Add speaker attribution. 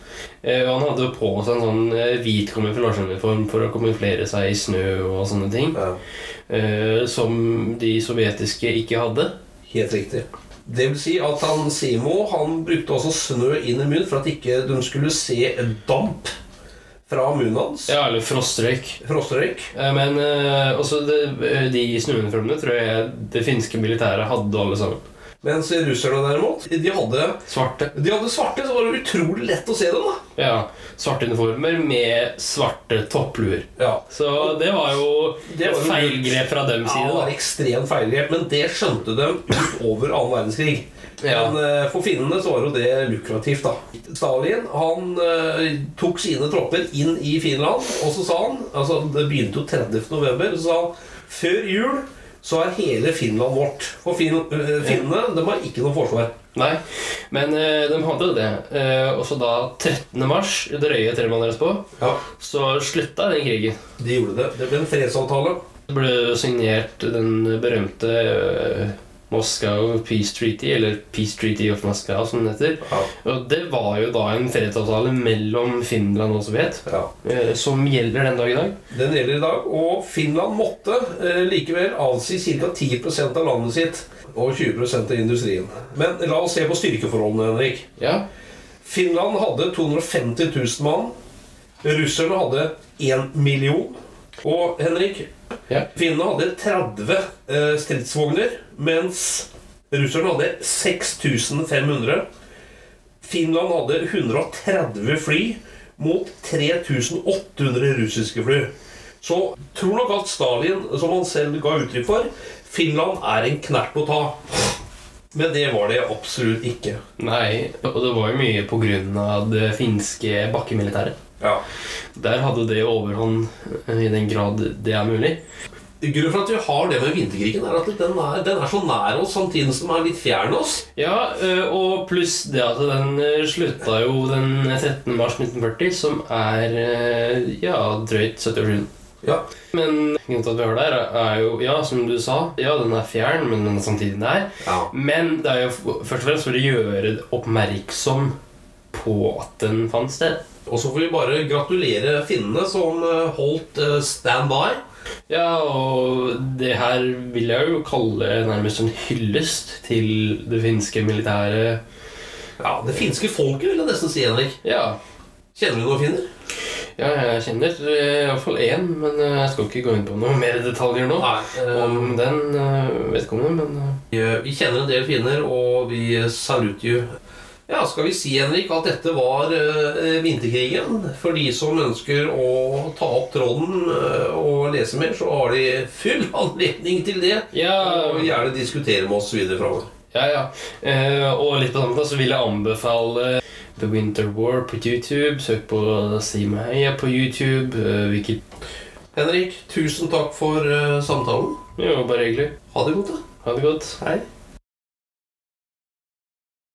Speaker 1: Eh, og han hadde jo på seg en sånn eh, hvit kamuflasjeuniform for å kamuflere seg i snø og sånne ting.
Speaker 2: ja.
Speaker 1: Eh, som de sovjetiske ikke hadde.
Speaker 2: Helt riktig. Det vil si at han Simo han brukte også snø inn i munnen for at ikke de skulle se en damp fra munnen hans.
Speaker 1: Ja, eller frostrøyk.
Speaker 2: Frostrøyk.
Speaker 1: Eh, Men eh, også det, de snøuniformene tror jeg det finske militæret hadde alle sammen.
Speaker 2: Mens russerne derimot, de hadde,
Speaker 1: Svarte.
Speaker 2: de hadde svarte, så var det utrolig lett å se dem. da.
Speaker 1: Ja, Svarte uniformer med svarte toppluer.
Speaker 2: Ja.
Speaker 1: Så det var jo
Speaker 2: Det var jo
Speaker 1: feilgrep fra dem
Speaker 2: Ja, det
Speaker 1: side.
Speaker 2: var ekstremt feilgrep, men det skjønte de utover annen verdenskrig.
Speaker 1: Ja.
Speaker 2: Men eh, for finnene så var jo det lukrativt, da. Stalin han eh, tok sine tropper inn i Finland, og så sa han altså Det begynte jo 30. november, så sa han før jul så er hele Finland vårt. For fin, eh, finnene de har ikke noe forsvar.
Speaker 1: da. Nei, men eh, de hadde jo det. Eh, også da 13. mars, drøye tre måneder etterpå,
Speaker 2: Ja,
Speaker 1: så slutta den krigen.
Speaker 2: De gjorde det. Det ble en fredsavtale.
Speaker 1: Det ble signert den berømte eh, Moscow Peace Treaty, eller Peace Treaty of Moscow, som det heter.
Speaker 2: Ja.
Speaker 1: Og det var jo da en fredsavtale mellom Finland og Sovjet,
Speaker 2: Ja.
Speaker 1: eh, som gjelder den dag i dag.
Speaker 2: Den gjelder i dag, og Finland måtte eh, likevel avsi ca. 10 av landet sitt og 20 av industrien. Men la oss se på styrkeforholdene, Henrik.
Speaker 1: Ja.
Speaker 2: Finland hadde 250 000 mann. Russerne hadde 1 million. Og Henrik,
Speaker 1: Ja.
Speaker 2: finnene hadde 30 eh, stridsvogner, mens russerne hadde 6500. Finland hadde 130 fly mot 3800 russiske fly. Så tror nok at Stalin, som han selv ga uttrykk for, Finland er en knert å ta. Men det var det absolutt ikke.
Speaker 1: Nei, og det var jo mye på grunn av det finske bakkemilitæret.
Speaker 2: Ja.
Speaker 1: Der hadde det overhånd eh, i den grad det er mulig.
Speaker 2: Grunnen for at vi har det med vinterkrigen, er at den er, den er så nær oss samtidig som den er litt fjern oss.
Speaker 1: Ja, eh, og pluss det at den eh, slutta jo den 13. mars 1940, som er eh, ja, drøyt 70 år siden.
Speaker 2: Ja.
Speaker 1: Men grunnen til at vi har det her, er jo Ja, som du sa, ja, den er fjern, men den er samtidig nær.
Speaker 2: ja.
Speaker 1: Men det er jo f- først og fremst for å gjøre oppmerksom på at den fant sted.
Speaker 2: Og så får vi bare gratulere finnene som eh, holdt eh, standby.
Speaker 1: Ja, og det her vil jeg jo kalle nærmest en hyllest til det finske militæret.
Speaker 2: Ja, Det finske folket, vil jeg nesten si, Henrik.
Speaker 1: Ja,
Speaker 2: Kjenner du noen finner?
Speaker 1: Ja, jeg kjenner iallfall én, men eh, jeg skal ikke gå inn på noe mer detaljer nå.
Speaker 2: Nei.
Speaker 1: Om
Speaker 2: eh,
Speaker 1: den eh, vedkommende, men eh,
Speaker 2: vi, vi kjenner en del finner, og vi saluter jo Ja, skal vi si, Henrik, at dette var eh, vinterkrigen? For de som ønsker å ta opp tråden eh, og lese mer, så har de full anledning til det.
Speaker 1: Ja,
Speaker 2: Og gjerne diskutere med oss videre framover.
Speaker 1: ja. ja. Eh, og litt på samme tid så vil jeg anbefale The Winter War på YouTube. Søk på Si meg heia på YouTube. eh, Hvilket
Speaker 2: Henrik, tusen takk for eh, samtalen.
Speaker 1: Jo, bare hyggelig.
Speaker 2: Ha det godt, da.
Speaker 1: Ha det godt.
Speaker 2: Hei.